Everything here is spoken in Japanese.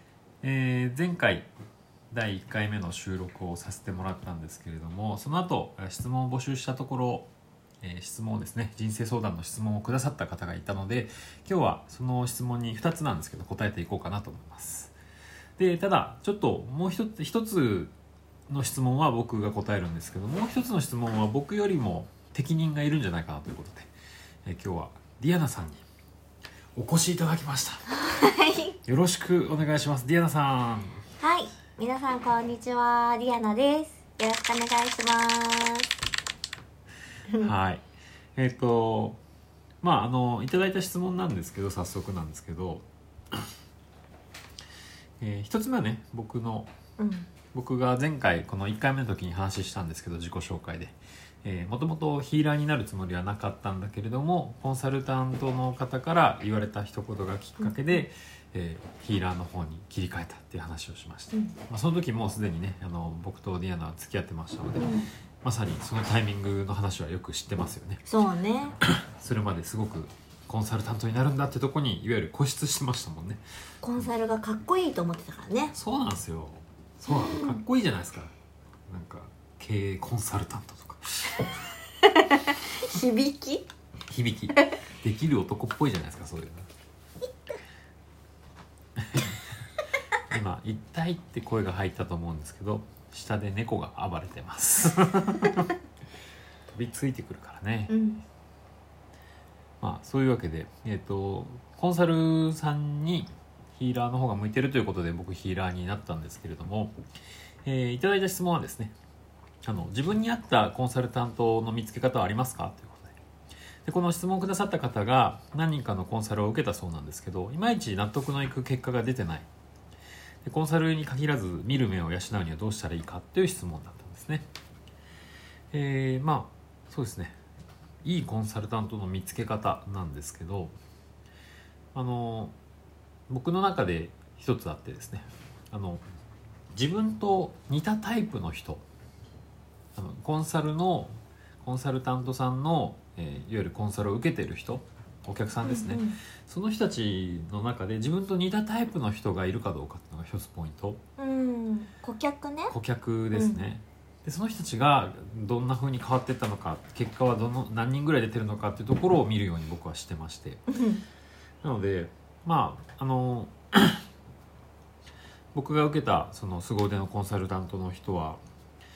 えー前回第1回目の収録をさせてもらったんですけれどもその後えー質問を募集したところ、えー質問をですね人生相談の質問をくださった方がいたので今日はその質問に2つなんですけど答えていこうかなと思いますでただちょっともう一つ一つの質問は僕が答えるんですけどもう一つの質問は僕よりも適任がいるんじゃないかなということで、えー今日はディアナさんにお越しいただきましたはい、よろしくお願いしますディアナさん はい、皆さんこんにちは、リアナです。よろしくお願いします。はい。えっ、と、まあ、あの、いただいた質問なんですけど、早速なんですけど、 えー一つ目はね、僕の、うん、僕が前回、この1回目の時に話したんですけど、自己紹介で。えーもともとヒーラーになるつもりはなかったんだけれどもコンサルタントの方から言われた一言がきっかけで、えーヒーラーの方に切り替えたっていう話をしました、うん、まあ、その時もうすでにねあの僕とディアナは付き合ってましたので、うん、まさにそのタイミングの話はよく知ってますよねそうね。それまですごくコンサルタントになるんだってとこにいわゆる固執してましたもんねコンサルがかっこいいと思ってたからね。そうなんですよそうなのかっこいいじゃないですかなんか経営コンサルタントとか響き。響きできる男っぽいじゃないですかそういうの今「一体」って声が入ったと思うんですけど下で猫が暴れてます飛びついてくるからねうん、まあ、そういうわけで、えー、とコンサルさんにヒーラーの方が向いてるということで僕ヒーラーになったんですけれども、えーいただいた質問はですねあの自分に合ったコンサルタントの見つけ方はありますかということででこの質問をくださった方が何人かのコンサルを受けたそうなんですけどいまいち納得のいく結果が出てないでコンサルに限らず見る目を養うにはどうしたらいいかという質問だったんですねえーまあそうですねいいコンサルタントの見つけ方なんですけどあの僕の中で一つあってですねあの自分と似たタイプの人あのコンサルのコンサルタントさんの、えーいわゆるコンサルを受けてる人お客さんですね、うんその人たちの中で自分と似たタイプの人がいるかどうかっていうのが一つポイントうん、うん、顧客ね。顧客ですね、でその人たちがどんな風に変わっていったのか結果はどの何人ぐらい出てるのかっていうところを見るように僕はしてましてうん、なのでまああの 僕が受けたその凄腕のコンサルタントの人は、